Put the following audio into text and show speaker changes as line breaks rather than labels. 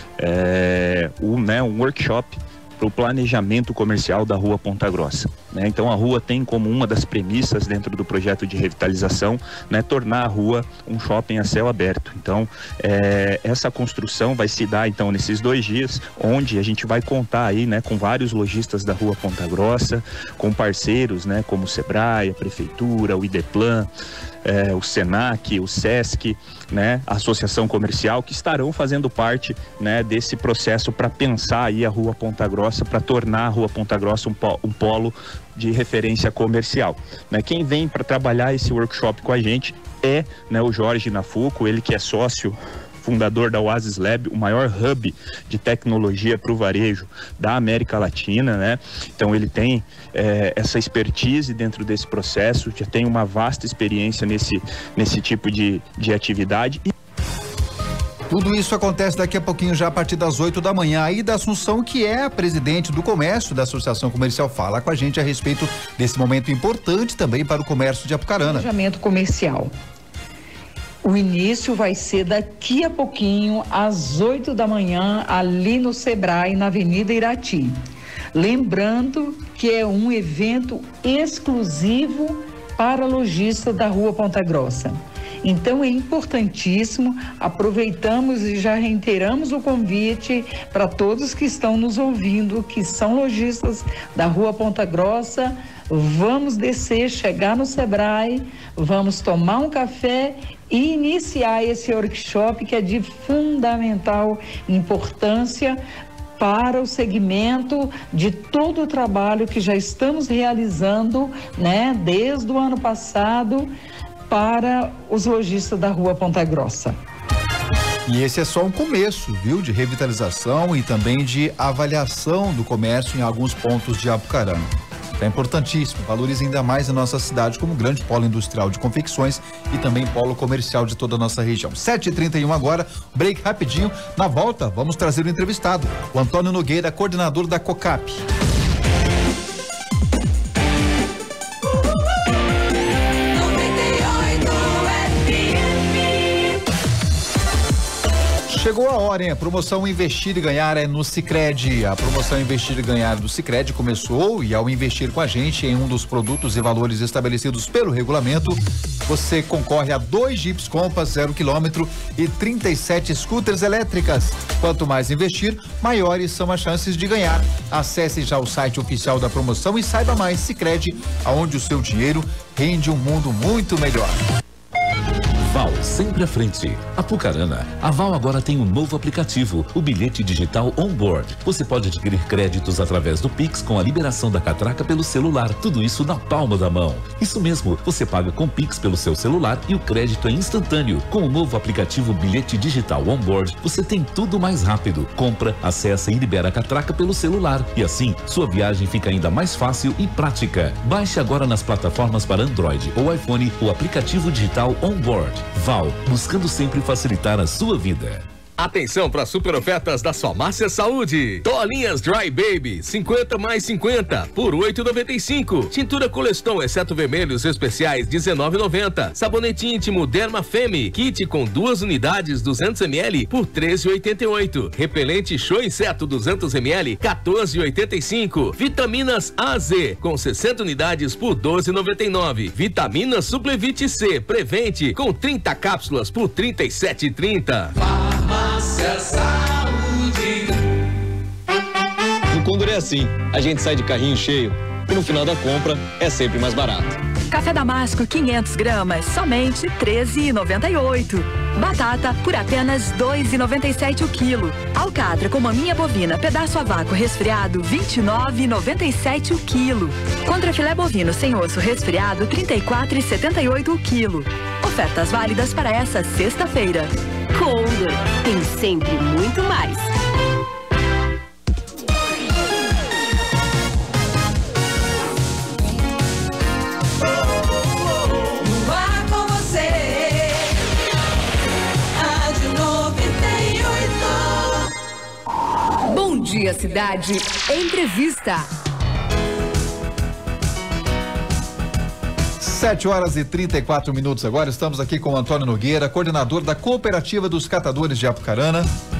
é, um, né, um workshop para o planejamento comercial da Rua Ponta Grossa. Né? Então a rua tem como uma das premissas dentro do projeto de revitalização né, tornar a rua um shopping a céu aberto. Então é, essa construção vai se dar então nesses dois dias, onde a gente vai contar aí né, com vários lojistas da Rua Ponta Grossa, com parceiros né, como o Sebrae, a Prefeitura, o Ideplan é, o Senac, o Sesc, né, a Associação Comercial, que estarão fazendo parte né, desse processo para pensar aí a Rua Ponta Grossa, para tornar a Rua Ponta Grossa um, um polo de referência comercial. Né? Quem vem para trabalhar esse workshop com a gente é né, o Jorge Nafuco, ele que é sócio fundador da Oasis Lab, o maior hub de tecnologia para o varejo da América Latina, né? Então ele tem é, essa expertise dentro desse processo, já tem uma vasta experiência nesse, nesse tipo de, de atividade. E...
Tudo isso acontece daqui a pouquinho, já a partir das 8 da manhã. Aí da Assunção, que é a presidente do comércio da Associação Comercial, fala com a gente a respeito desse momento importante também para o comércio de Apucarana.
Planejamento comercial. O início vai ser daqui a pouquinho, às 8 da manhã, ali no Sebrae, na Avenida Irati. Lembrando que é um evento exclusivo para lojistas da Rua Ponta Grossa. Então é importantíssimo, aproveitamos e já reiteramos o convite para todos que estão nos ouvindo, que são lojistas da Rua Ponta Grossa, vamos descer, chegar no Sebrae, vamos tomar um café e iniciar esse workshop que é de fundamental importância para o segmento de todo o trabalho que já estamos realizando, né, desde o ano passado para os lojistas da Rua Ponta Grossa.
E esse é só um começo, viu, de revitalização e também de avaliação do comércio em alguns pontos de Apucarana. É importantíssimo, valoriza ainda mais a nossa cidade como grande polo industrial de confecções e também polo comercial de toda a nossa região. 7h31 agora, break rapidinho. Na volta, vamos trazer o entrevistado, o Antônio Nogueira, coordenador da COCAP. Chegou a hora, hein? A promoção Investir e Ganhar é no Cicred. A promoção Investir e Ganhar do Cicred começou e ao investir com a gente em um dos produtos e valores estabelecidos pelo regulamento, você concorre a dois Jeeps Compass zero quilômetro e 37 scooters elétricas. Quanto mais investir, maiores são as chances de ganhar. Acesse já o site oficial da promoção e saiba mais Cicred, aonde o seu dinheiro rende um mundo muito melhor.
Sempre à frente. Apucarana, a Val agora tem um novo aplicativo, o bilhete digital Onboard. Você pode adquirir créditos através do Pix com a liberação da catraca pelo celular. Tudo isso na palma da mão. Isso mesmo, você paga com Pix pelo seu celular e o crédito é instantâneo. Com o novo aplicativo Bilhete Digital Onboard, você tem tudo mais rápido. Compra, acessa e libera a catraca pelo celular. E assim, sua viagem fica ainda mais fácil e prática. Baixe agora nas plataformas para Android ou iPhone o aplicativo digital Onboard. Val, buscando sempre facilitar a sua vida.
Atenção para super ofertas da Farmácia Saúde. Toalhinhas Dry Baby, 50 mais 50 por 8,95. Tintura Coleston, exceto vermelhos especiais, 19,90. Sabonete íntimo Derma Femme, kit com duas unidades, 200 ml por 13,88. Repelente Show Inseto 200 ml, 14,85. Vitaminas AZ com 60 unidades por 12,99. Vitamina Suplevite C Prevente com 30 cápsulas por 37,30.
Saúde. No Condor é assim, a gente sai de carrinho cheio e no final da compra é sempre mais barato.
Café Damasco 500 gramas, somente 13,98. Batata por apenas 2,97 o quilo. Alcatra com maminha bovina, pedaço a vácuo resfriado, 29,97 o quilo. Contra filé bovino sem osso resfriado, 34,78 o quilo. Ofertas válidas para essa sexta-feira.
Condor tem sempre muito mais.
Bom dia, cidade. Entrevista.
7 horas e 34 minutos agora. Estamos aqui com o Antônio Nogueira, coordenador da Cooperativa dos Catadores de Apucarana.